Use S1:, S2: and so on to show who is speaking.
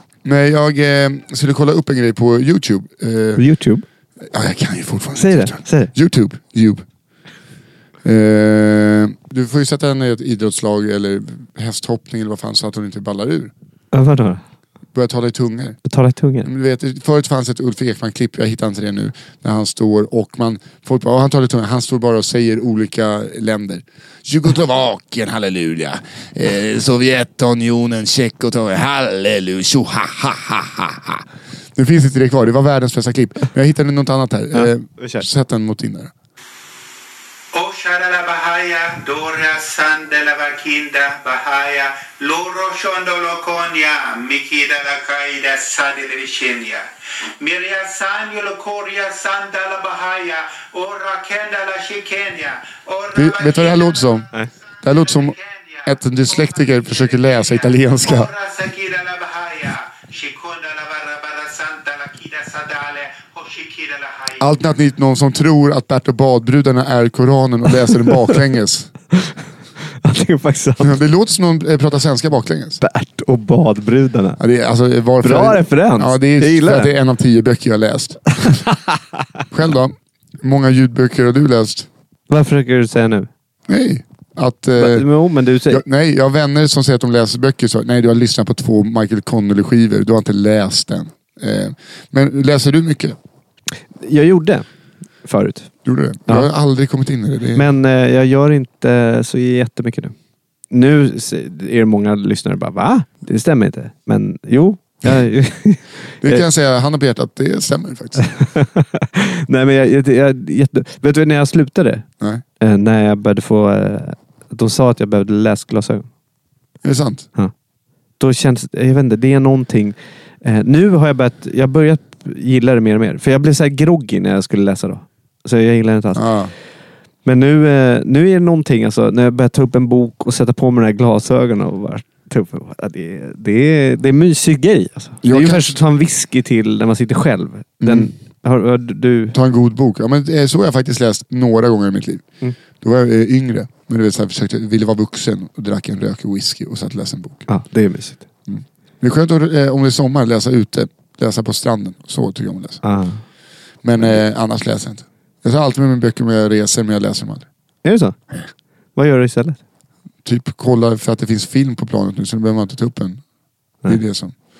S1: nej, jag eh, skulle kolla upp en grej på Youtube. Eh,
S2: På Youtube?
S1: Ja, jag kan ju fortfarande
S2: Säg
S1: inte
S2: det.
S1: uttala.
S2: Säg det.
S1: Youtube. Youtube. Eh, du får ju sätta henne i ett idrottslag eller hästhoppning eller vad fan så att hon inte ballar ur.
S2: Ja, vadå?
S1: Börja tala i tungor.
S2: Tala i tungan.
S1: Men Du vet, förut fanns ett Ulf Ekman-klipp, jag hittar inte det nu, när han står och man, folk bara, "Åh, han talar tunga, han står bara och säger olika länder. Tjeckoslovakien, halleluja. Eh, Sovjetunionen, Tjeckoslovakien, halleluja, tjo, ha, ha, ha, ha, ha. Nu finns inte det kvar, det var världens bästa klipp. Men jag hittade något annat här.
S2: vi
S1: eh,
S2: kör.
S1: sätt den mot din där.
S3: O sharala bahaya, dora sandela vakinda bahaya, loro shondolo konya, mikida la kaida sadele vishenya. Miria sanyo lo koria sandala bahaya, ora kenda la shikenya, ora
S1: Du, vet du vad det här låter som? Det här låter som att en dyslektiker försöker läsa italienska.
S3: Ora sakida la bahaya, shikonda la barra barra santa la kida sadale, o shikida la haya.
S1: Alternativt någon som tror att Bert och badbrudarna är Koranen och läser den baklänges.
S2: Ja, det är faktiskt sant.
S1: Ja, Det låter som någon eh, pratar svenska baklänges.
S2: Bert och badbrudarna.
S1: Ja, det är, alltså, varför,
S2: Bra referens.
S1: Ja, det är,
S2: Jag gillar
S1: för att
S2: det.
S1: det är en av tio böcker jag har läst. Själv då? Hur många ljudböcker har du läst?
S2: Vad försöker du säga nu?
S1: Nej. Att, eh,
S2: Jo, men du säger...
S1: jag, nej, jag har vänner som säger att de läser böcker. Så, nej, du har lyssnat på två Michael Connolly-skivor. Du har inte läst den. Eh, men läser du mycket?
S2: Jag gjorde förut.
S1: Gjorde du det?
S2: Ja.
S1: Jag har aldrig kommit in i det. det är,
S2: Men eh, jag gör inte så jättemycket nu. Nu se- är det många lyssnare bara va? Det stämmer inte. Men jo. Jag,
S1: det
S2: eh,
S1: kan jag säga, handen på hjärtat, det stämmer faktiskt.
S2: nej men jag, jag, jag, jätte, vet du när jag slutade?
S1: nej.
S2: Eh, när jag började få... Eh, de sa att jag behövde läsglasögon.
S1: Är det sant?
S2: Då känns Jag vet inte, det är någonting. Eh, nu har jag börjat, jag har börjat gilla det mer och mer. För jag blev så här groggy när jag skulle läsa då. Så jag gillar det inte alls.
S1: Ja.
S2: alltså, Men nu, eh, nu är det någonting, alltså, när jag börjar ta upp en bok och sätta på mig de här glasögonen och bara Tuppen. Ja, Det, är- det, är, det är mysig grej. Alltså. Det är
S1: Jag kan- Mm.
S2: ungefär som att ta en whisky till när man sitter själv. Den, har, har du...
S1: Ta en god bok. Ja, men eh, så har jag faktiskt läst några gånger i mitt liv. Då var jag eh, yngre. Men du vet, så här, försökte, ville vara vuxen och drack en rökig whisky och satt och läste en bok.
S2: Ja, det är mysigt.
S1: Det är skönt att, eh, om det är sommar läsa ute. Läsa på stranden. Så tycker jag om att läsa.
S2: Ah.
S1: Men eh, annars läser jag inte. Jag tar alltid med mig böcker när jag reser men jag läser dem aldrig.
S2: Är det så? Vad gör du istället?
S1: Typ kollar för att det finns film på planet nu så nu behöver man inte ta upp en. Det är
S2: Nej.
S1: det som...